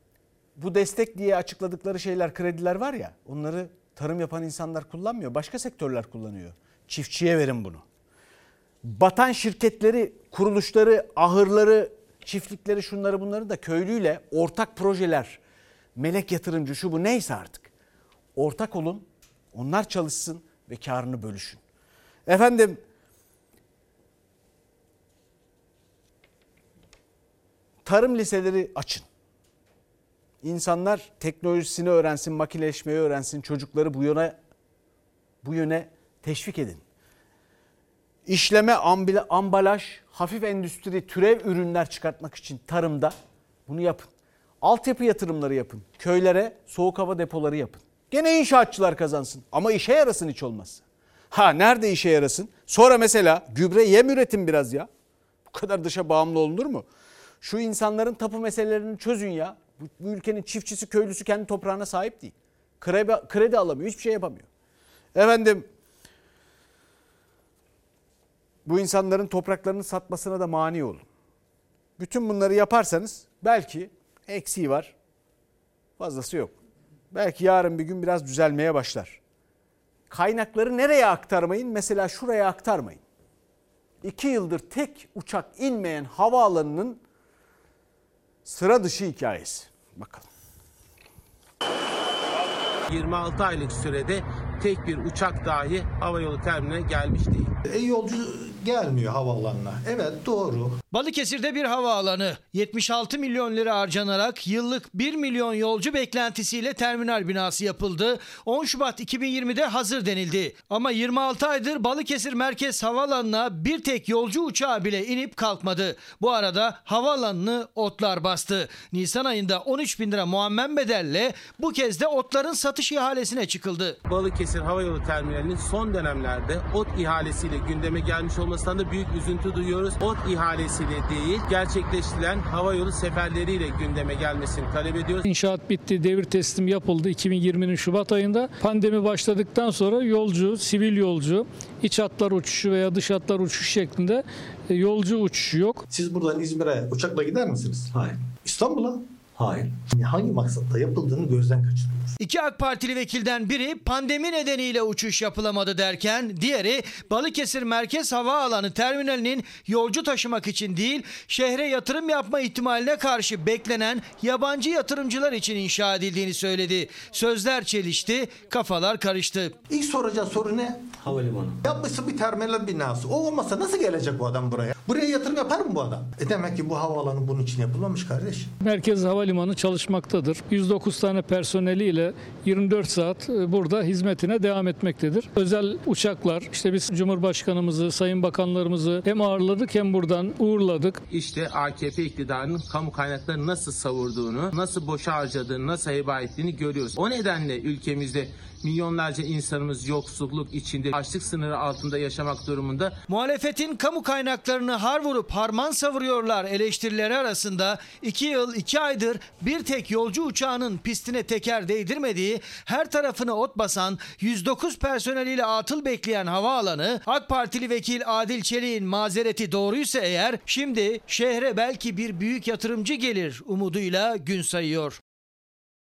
bu destek diye açıkladıkları şeyler, krediler var ya onları tarım yapan insanlar kullanmıyor. Başka sektörler kullanıyor. Çiftçiye verin bunu. Batan şirketleri, kuruluşları, ahırları, çiftlikleri şunları bunları da köylüyle ortak projeler, melek yatırımcı şu bu neyse artık. Ortak olun, onlar çalışsın ve karını bölüşün. Efendim tarım liseleri açın. İnsanlar teknolojisini öğrensin, makineleşmeyi öğrensin, çocukları bu yöne bu yöne teşvik edin. İşleme, ambalaj, hafif endüstri, türev ürünler çıkartmak için tarımda bunu yapın. Altyapı yatırımları yapın. Köylere soğuk hava depoları yapın. Gene inşaatçılar kazansın ama işe yarasın hiç olmazsa. Ha nerede işe yarasın? Sonra mesela gübre yem üretin biraz ya. Bu kadar dışa bağımlı olunur mu? Şu insanların tapu meselelerini çözün ya. Bu, bu ülkenin çiftçisi, köylüsü kendi toprağına sahip değil. Kredi, kredi alamıyor, hiçbir şey yapamıyor. Efendim bu insanların topraklarını satmasına da mani olun. Bütün bunları yaparsanız belki eksiği var. Fazlası yok. Belki yarın bir gün biraz düzelmeye başlar. Kaynakları nereye aktarmayın? Mesela şuraya aktarmayın. İki yıldır tek uçak inmeyen havaalanının sıra dışı hikayesi. Bakalım. 26 aylık sürede tek bir uçak dahi havayolu terminaline gelmiş değil. E, yolcu gelmiyor havaalanına. Evet doğru. Balıkesir'de bir havaalanı 76 milyon lira harcanarak yıllık 1 milyon yolcu beklentisiyle terminal binası yapıldı. 10 Şubat 2020'de hazır denildi. Ama 26 aydır Balıkesir Merkez Havaalanı'na bir tek yolcu uçağı bile inip kalkmadı. Bu arada havaalanını otlar bastı. Nisan ayında 13 bin lira muammen bedelle bu kez de otların satış ihalesine çıkıldı. Balıkesir Havayolu Terminali'nin son dönemlerde ot ihalesiyle gündeme gelmiş olmasından da büyük üzüntü duyuyoruz. Ot ihalesiyle değil, gerçekleştirilen havayolu seferleriyle gündeme gelmesini talep ediyoruz. İnşaat bitti, devir teslim yapıldı 2020'nin Şubat ayında. Pandemi başladıktan sonra yolcu, sivil yolcu, iç hatlar uçuşu veya dış hatlar uçuşu şeklinde e, yolcu uçuşu yok. Siz buradan İzmir'e uçakla gider misiniz? Hayır. İstanbul'a? Hayır. Hangi maksatla yapıldığını gözden kaçırıyoruz. İki AK Partili vekilden biri pandemi nedeniyle uçuş yapılamadı derken diğeri Balıkesir Merkez Havaalanı terminalinin yolcu taşımak için değil şehre yatırım yapma ihtimaline karşı beklenen yabancı yatırımcılar için inşa edildiğini söyledi. Sözler çelişti, kafalar karıştı. İlk soracağı soru ne? Havalimanı. Yapmışsın bir terminal binası. O olmasa nasıl gelecek bu adam buraya? Buraya yatırım yapar mı bu adam? E demek ki bu havaalanı bunun için yapılmamış kardeş. Merkez Havalimanı çalışmaktadır. 109 tane personeliyle 24 saat e, burada hizmetine devam etmektedir. Özel uçaklar, işte biz Cumhurbaşkanımızı, Sayın Bakanlarımızı hem ağırladık hem buradan uğurladık. İşte AKP iktidarının kamu kaynaklarını nasıl savurduğunu, nasıl boşa harcadığını, nasıl heba ettiğini görüyoruz. O nedenle ülkemizde milyonlarca insanımız yoksulluk içinde, açlık sınırı altında yaşamak durumunda. Muhalefetin kamu kaynaklarını har vurup harman savuruyorlar eleştirileri arasında 2 yıl 2 aydır bir tek yolcu uçağının pistine teker değdirmediği, her tarafını ot basan 109 personeliyle atıl bekleyen havaalanı AK Partili vekil Adil Çelik'in mazereti doğruysa eğer şimdi şehre belki bir büyük yatırımcı gelir umuduyla gün sayıyor.